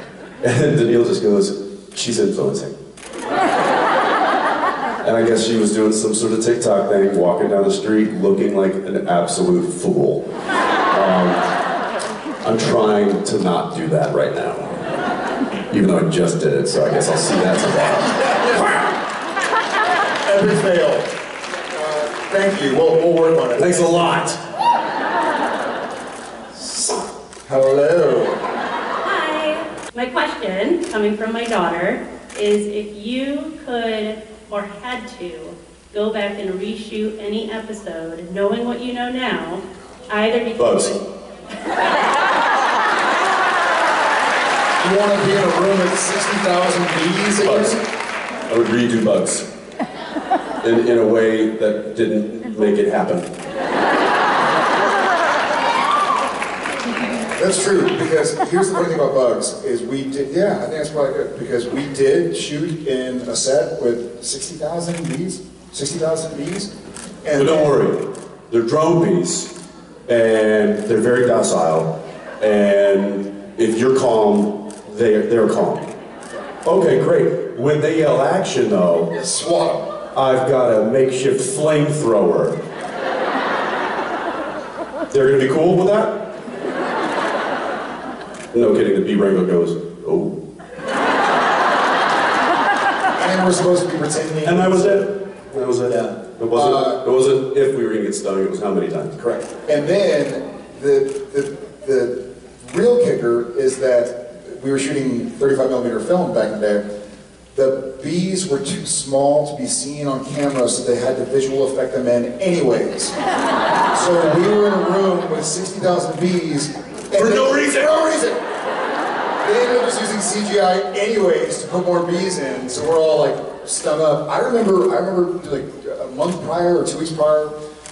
and then Danneel just goes, she's influencing. And I guess she was doing some sort of TikTok thing, walking down the street looking like an absolute fool. Um, I'm trying to not do that right now. Even though I just did it, so I guess I'll see that tomorrow. Epic fail. Uh, thank you. We'll, we'll work on it. Thanks a lot. Hello. Hi. My question, coming from my daughter, is if you could or had to go back and reshoot any episode, knowing what you know now, either because Bugs. You want to be in a room with 60,000 bees Bugs. I would redo bugs. In, in a way that didn't make it happen. That's true, because here's the funny thing about bugs, is we did, yeah, I think that's probably good, because we did shoot in a set with 60,000 bees, 60,000 bees. And But don't worry, they're drone bees, and they're very docile, and if you're calm, they're, they're calm. Okay, great. When they yell action, though, swat I've got a makeshift flamethrower. They're gonna be cool with that? No kidding, the bee wrangler goes, oh. And we're supposed to be pretending. And that was it. That was it. Yeah. It wasn't, Uh, it wasn't if we were gonna get stung, it was how many times. Correct. And then the, the, the real kicker is that we were shooting 35 millimeter film back in the day. The bees were too small to be seen on camera, so they had to visual effect them in anyways. So we were in a room with 60,000 bees. For no reason. For no reason. They ended up just using CGI anyways to put more bees in, so we're all like stung up. I remember, I remember like a month prior or two weeks prior,